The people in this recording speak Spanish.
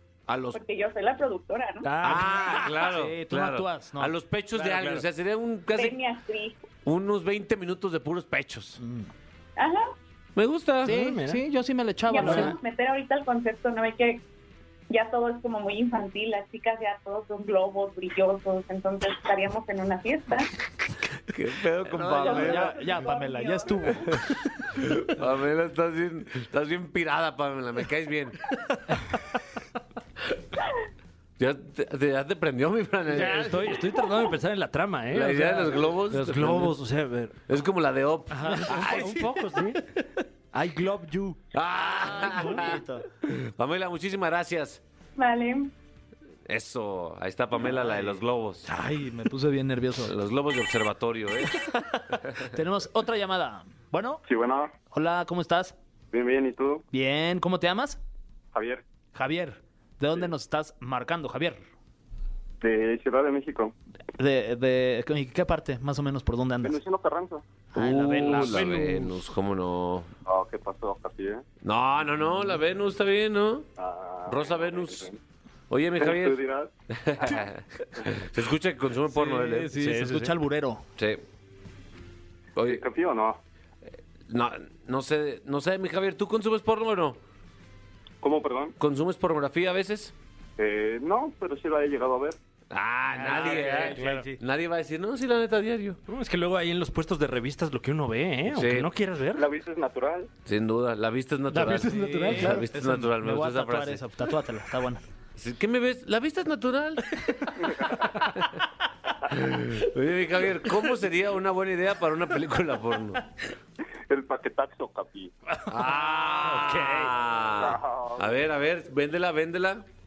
A los... porque yo soy la productora, ¿no? Ah, claro, Sí, tú no claro. actúas, no. A los pechos de Claro, alguien, claro. o sea, sería un Soy casi mi actriz. unos 20 minutos de puros pechos. Ajá. Me gusta. Sí, Ah, mira. sí, yo sí me le echaba. Ya la podemos verdad. meter ahorita el concepto, ¿no? Hay que ya todo es como muy infantil, las chicas ya todos son globos brillosos, entonces estaríamos en una fiesta. Qué pedo con No, ya, Pamela. ya, ya, Pamela, ya estuvo. Pamela, estás bien, estás bien pirada, Pamela, me caes bien. ya, te, te- ya te prendió mi plan. Ya, Ah, estoy, estoy tratando de pensar en la trama, ¿eh? La O idea sea, de los globos. Los globos, o sea, a ver. Es como la de Op. Un, po- un poco, sí. I globe you. Ah. Pamela, muchísimas gracias. Vale. Eso, ahí está Pamela, la de los globos. Ay, me puse bien nervioso. Los globos de observatorio, ¿eh? Tenemos otra llamada. Bueno, Sí, bueno, hola, ¿cómo estás? bien, bien, ¿y tú, Bien, ¿cómo te llamas? Javier? Javier. ¿De dónde nos estás marcando, Javier? De Ciudad de México. De, de ¿en Eh, qué parte, más o menos, por dónde andas? Venustiano Carranza. Ay, la Uh, Venus. la Venus, cómo no. Ah, ¿qué pasó, Javier? No, no, no, la Venus está bien, ¿no? Ah, Rosa bueno, Venus. bien, Oye, mi bien. Tú Javier. dirás, Se escucha que consume porno, él, ¿eh? Sí, se escucha el burero. Sí. Oye, ¿te fío o no? no, no sé, no sé, mi Javier, ¿tú consumes porno o no? ¿Cómo, perdón? ¿Consumes pornografía a veces? Eh, no, pero sí la he llegado a ver. Ah, nadie, ¿eh? Nadie va a decir, no, sí, la neta, diario. No, es que luego ahí en los puestos de revistas lo que uno ve, ¿eh? Aunque Sí. no quieras ver. La vista es natural. Sin duda, la vista es natural. natural, claro. La vista es natural, me voy a gusta esa tatuar frase. esa, tatúatela, está buena. Sí, ¿Qué me ves? La vista es natural. Oye, mi Javier, ¿cómo sería una buena idea para una película porno? El paquetazo, capi. Ah, A ver, a ver, véndela, véndela.